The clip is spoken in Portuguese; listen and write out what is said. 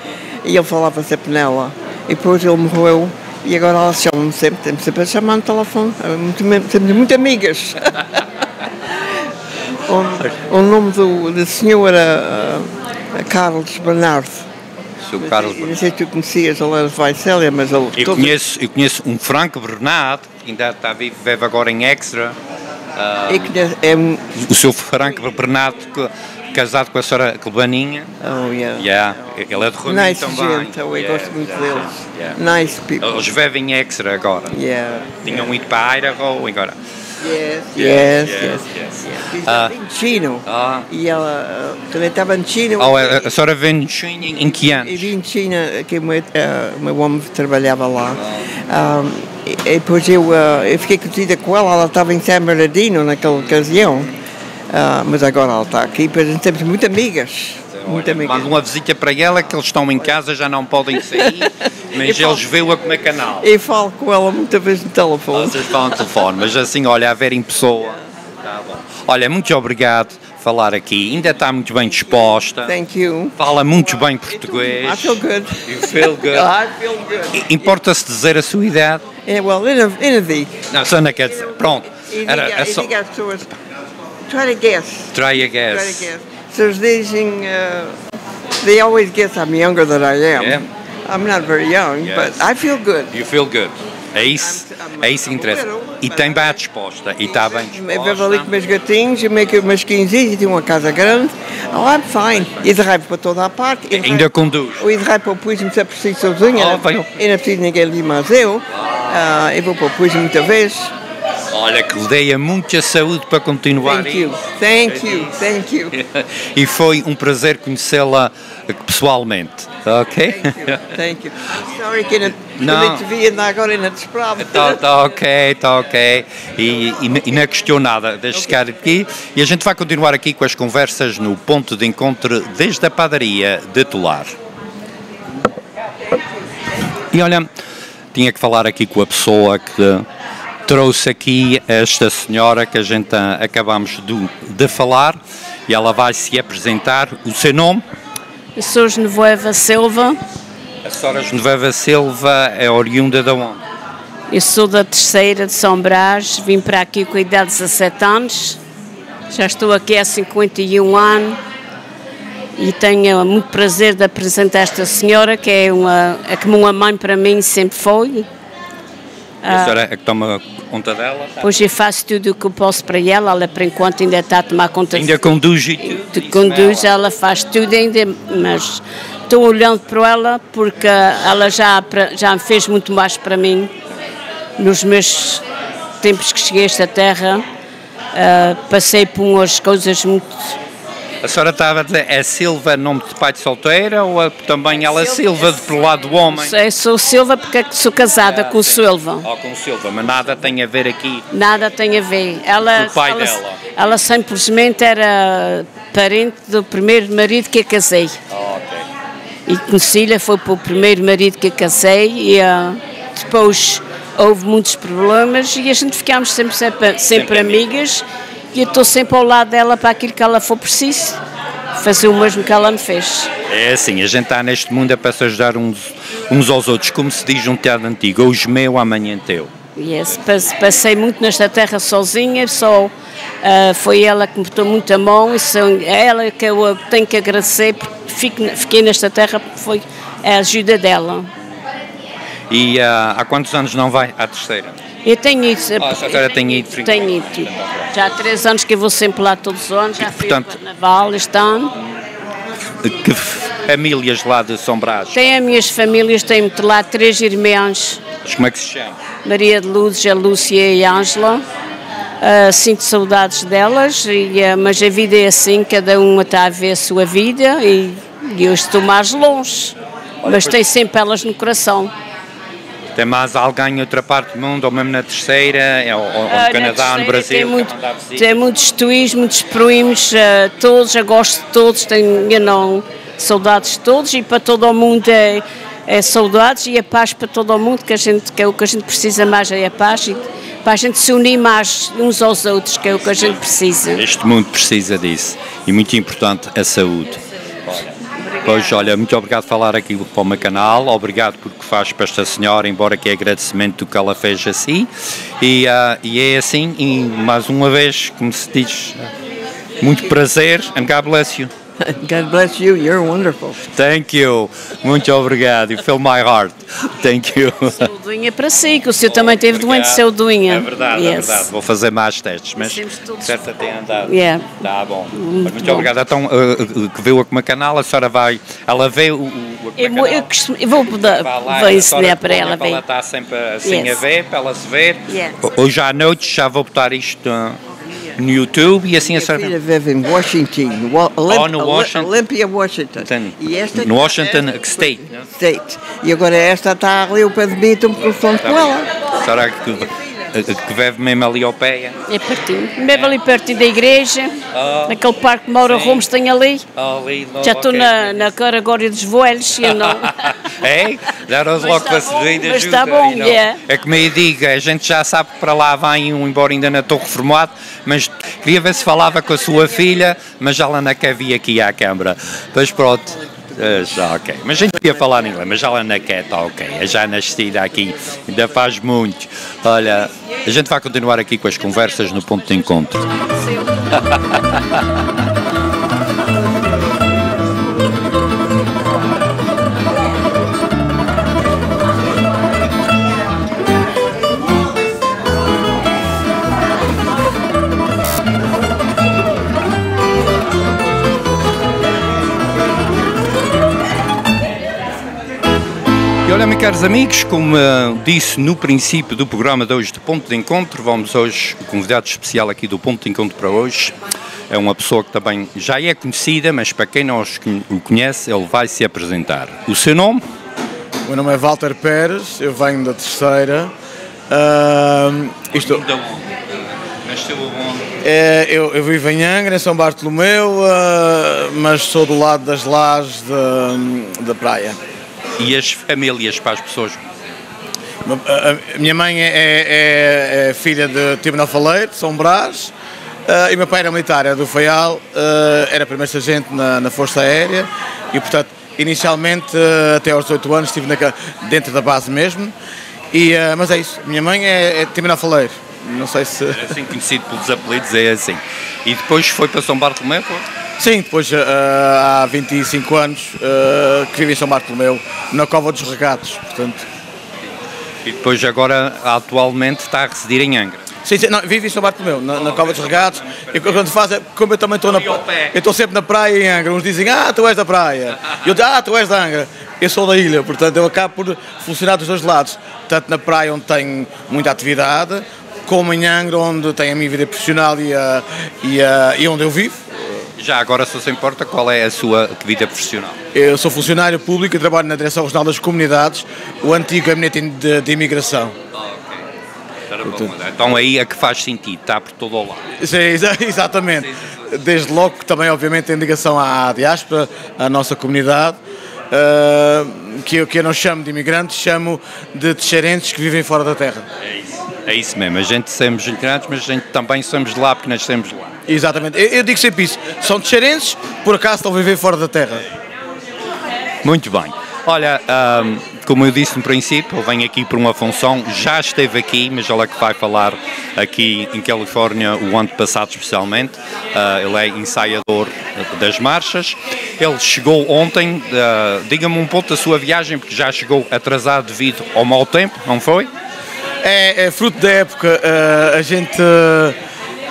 E ele falava sempre nela. E depois ele morreu e agora ela chama-me sempre, temos sempre a chamar no telefone. É muito, temos muito amigas. o, o, nome do, do senhor era uh, Carlos Bernardo. Seu Carlos Não sei se tu conhecias, ele era de Vaicélia, mas ele... Eu, conheço, eu conheço um Franco Bernardo, que ainda está vivo, vive agora em Extra. Uh, é, um... O seu Franco Bernardo, que casado com a senhora Clebaninha. Oh, yeah. yeah. Ele é de Rony nice também. Gente, eu yeah, gosto muito yeah, deles. Yeah. Nice people. Eles vivem em Exeter agora. Yeah. Tinham ido para Idaho agora. Yes, yes, yes. yes, yes. em Chino. Ah. E ela também estava em China. Oh, a, a senhora vem em China em que anos? Eu vim em China, que o meu, uh, meu homem trabalhava lá. Um, e, e depois eu, uh, eu fiquei conhecida com ela, ela estava em San Bernardino naquela ocasião. Uh, mas agora ela está aqui, pois temos muitas amigas. Muito amigas. Manda uma visita para ela que eles estão em casa, já não podem sair Mas eles veem-a como é canal. e falo com ela muitas vezes no telefone. Vocês falam no telefone, mas assim, olha, a ver em pessoa. Tá bom. Olha, muito obrigado por falar aqui. Ainda está muito bem disposta. Thank you. Fala muito bem português. I feel good. You feel good. I feel good. Importa-se dizer a sua idade? Yeah, well, in a, in a V. Não, só não quer dizer. Pronto. Era, diga, é e só. try to guess. Try a Try to guess. Guess. Se eles dizem, uh, they always guess I'm younger than I am. Yeah. I'm not very young, Yes. but I feel good. You feel good. É isso, é isso que interessa. E tem bem disposta. E está bem Eu vivo ali com disposta. meus gatinhos, eu meio meus 15 e tenho uma casa grande. Oh, I'm fine. E de para toda a parte. E Ainda conduz. De raiva para o Puig, se é preciso sozinha. Oh, né? vai. E não preciso ninguém ali, mas eu. Ah, eu vou para o Puig muita vez. Olha, que lhe dei a muita saúde para continuar Thank you. Thank you. Thank you. E foi um prazer conhecê-la pessoalmente. Ok? Thank you. Sorry que não, Não. não te vi ainda agora não te esperava. Está tá ok, está ok. E, e, e não é questão nada. Deixe ficar aqui. E a gente vai continuar aqui com as conversas no ponto de encontro desde a padaria de Tolar. E olha, tinha que falar aqui com a pessoa que trouxe aqui esta senhora que a gente acabamos de, de falar e ela vai se apresentar. O seu nome? Eu sou Genevieve Silva, A senhora Genoveva Silva é oriunda de onde? eu sou da terceira de São Brás, vim para aqui com a idade de 17 anos, já estou aqui há 51 anos e tenho muito prazer de apresentar esta senhora, que é, uma, é como uma mãe para mim, sempre foi. A senhora é que toma conta dela? Hoje eu faço tudo o que posso para ela, ela por enquanto ainda está a tomar conta Ainda conduz e tudo? conduz, nela? ela faz tudo ainda, mas estou olhando para ela porque ela já, já fez muito mais para mim nos meus tempos que cheguei a esta terra. ah, passei por umas coisas muito. A senhora estava a dizer, é Silva nome de pai de solteira ou é também ela Silva de pelo lado do homem? Eu sou Silva porque sou casada com o Silva. Ou com Silva, mas nada tem a ver aqui. Nada tem a ver. Ela, O pai ela, dela. ela simplesmente era parente do primeiro marido que eu casei. ok. E conheci-la, foi para o primeiro marido que eu casei e ah, depois houve muitos problemas e a gente ficámos sempre, sempre, sempre amigas e eu estou sempre ao lado dela para aquilo que ela for preciso, fazer o mesmo que ela me fez. É assim, a gente está neste mundo é para se ajudar uns, uns aos outros, como se diz um teatro antigo, hoje meu, amanhã teu. Yes, pas- passei muito nesta terra sozinha, só ah, foi ela que me botou muito a mão e são, é ela que eu tenho que agradecer porque fiquei nesta terra porque foi a ajuda dela. E ah, há quantos anos não vai? À terceira. Eu tenho ido. Ah, a senhora tem ido frequentemente. Tenho ido. Já há três anos que eu vou sempre lá todos os anos. Já fui portanto- este ano. Que famílias lá de São Brás? Tenho as minhas famílias, tenho lá três irmãs. Mas como é que se chama? Maria de Lourdes, a Lúcia e a Ângela. Ah, sinto saudades delas, e, ah, mas a vida é assim, cada uma está a ver a sua vida e, e eu estou mais longe. Mas tenho sempre elas no coração. Tem mais alguém em outra parte do mundo, ou mesmo na terceira, é, ou, ou Ah, no na Canadá, no Brasil? Tem, muito, tem muitos tuís, muitos primos, ah, todos, eu gosto de todos, tenho you know, saudades de todos e para todo o mundo é, é saudades e a paz para todo o mundo, que, a gente, que é o que a gente precisa mais, é a paz e para a gente se unir mais uns aos outros, que é o que a gente precisa. Este mundo precisa disso. E muito importante a saúde. Pois, olha, muito obrigado por falar aqui para o meu canal, obrigado por que faz para esta senhora, embora que é agradecimento do que ela fez assim. E, ah, e é assim, e mais uma vez, como se diz, muito prazer and God bless you. God bless you. You're wonderful. Thank you. Muito obrigado. You fill my heart. Thank you. Saudinha para si, que o senhor também teve doente de saudinha. É verdade, é Yes. verdade. Vou fazer mais testes, mas certo tem andado. Yeah. Tá bom. Muito bom. obrigado. Então, uh, uh, que viu a como canal, a senhora vai. Ela vê o. o Eu, vou- eu, costumo- eu vou, dar- Vai lá, vou a ensinar para ela. Para ela estar sempre assim Yes. a ver, para ela se ver. Yes. Hoje à noite já vou botar isto uh, no YouTube e assim a Minha filha senhora. vive em Washington, Wa- Olymp- no Washington. Olympia, Washington. Tem- esta- no Washington esta- State? State. E agora esta está ali ao pé de mim, com ela. Senhora que que vive mesmo ali ao pé. É pertinho. Mesmo ali pertinho da igreja, Ah, naquele parque que Maura sim. Gomes tem ali. Ali, no- Já estou ok. na, na categoria dos velhos, e não. É? Deram-nos Mas logo para bom, seguir mas tá bom, yeah. É como eu digo, a gente já sabe que para lá vai um, embora ainda não estou reformado, mas queria ver se falava com a sua filha, mas já lá não quer vir aqui à Câmara. Pois pronto, eh, já ok. Mas a gente podia falar em inglês, mas já lá não quer, está ok. É já nascida aqui, ainda faz muito. Olha, a gente vai continuar aqui com as conversas no ponto de encontro. E olha, meus caros amigos, como eh, disse no princípio do programa de hoje do Ponto de Encontro, vamos hoje, o convidado especial aqui do Ponto de Encontro para hoje é uma pessoa que também já é conhecida, mas para quem não o conhece, ele vai se apresentar. O seu nome? O meu nome é Walter Pérez, eu venho da terceira. Ahm, isto, Nasceu onde? é, eu, eu vivo em Angra, em São Bartolomeu, ah, mas sou do lado das lajes da, da praia. E as famílias para as pessoas? A, minha mãe é, é- é filha de Tibonal Faleiro, de São Brás, ah, e meu pai era militar, era do Faial, ah, era primeiro sargento na, na Força Aérea, e portanto, inicialmente, ah, até aos 18 anos, estive naquela- dentro da base mesmo, e, mas é isso, minha mãe é, é de Tibonal Faleiro, não sei se... É assim conhecido pelos apelidos, é assim. E depois foi para São Bartolomeu? foi? Sim, depois ah, há 25 anos ah, que vivo em São Bartolomeu, na Cova dos Regatos, portanto... E depois agora, atualmente, está a residir em Angra. Sim, sim, não, vivo em São Bartolomeu, na, na Cova dos Regatos. E quando faz, como eu também estou na. Eu estou sempre na praia em Angra. Uns dizem, ah, tu és da praia. E eu digo, ah, tu és da Angra. Eu sou da ilha, portanto eu acabo por funcionar dos dois lados. Tanto na praia, onde tenho muita atividade, como em Angra, onde tenho a minha vida profissional e, a, e, a, e onde eu vivo. Já agora, se se importa, qual é a sua vida profissional? Eu sou funcionário público e trabalho na Direção Regional das Comunidades, o antigo Gabinete de, de Imigração. Então aí é que faz sentido, está por todo o lado. Sim, exa- exatamente. Desde logo que também, obviamente, tem ligação à diáspora, à nossa comunidade, ah, que, eu, que eu não chamo de imigrantes, chamo de descendentes que vivem fora da terra. É isso. É isso mesmo, a gente somos imigrantes, mas a gente também somos de lá porque nascemos lá. Exatamente. Eu, eu digo sempre isso. São descendentes, por acaso estão a viver fora da terra. Muito bem. Olha, ahm, como eu disse no princípio, ele vem aqui por uma função, já esteve aqui, mas ele é que vai falar aqui em Califórnia o ano passado especialmente. Ah, ele é ensaiador das marchas. Ele chegou ontem, ah, diga-me um pouco da sua viagem, porque já chegou atrasado devido ao mau tempo, não foi? É, é fruto da época. ah, a gente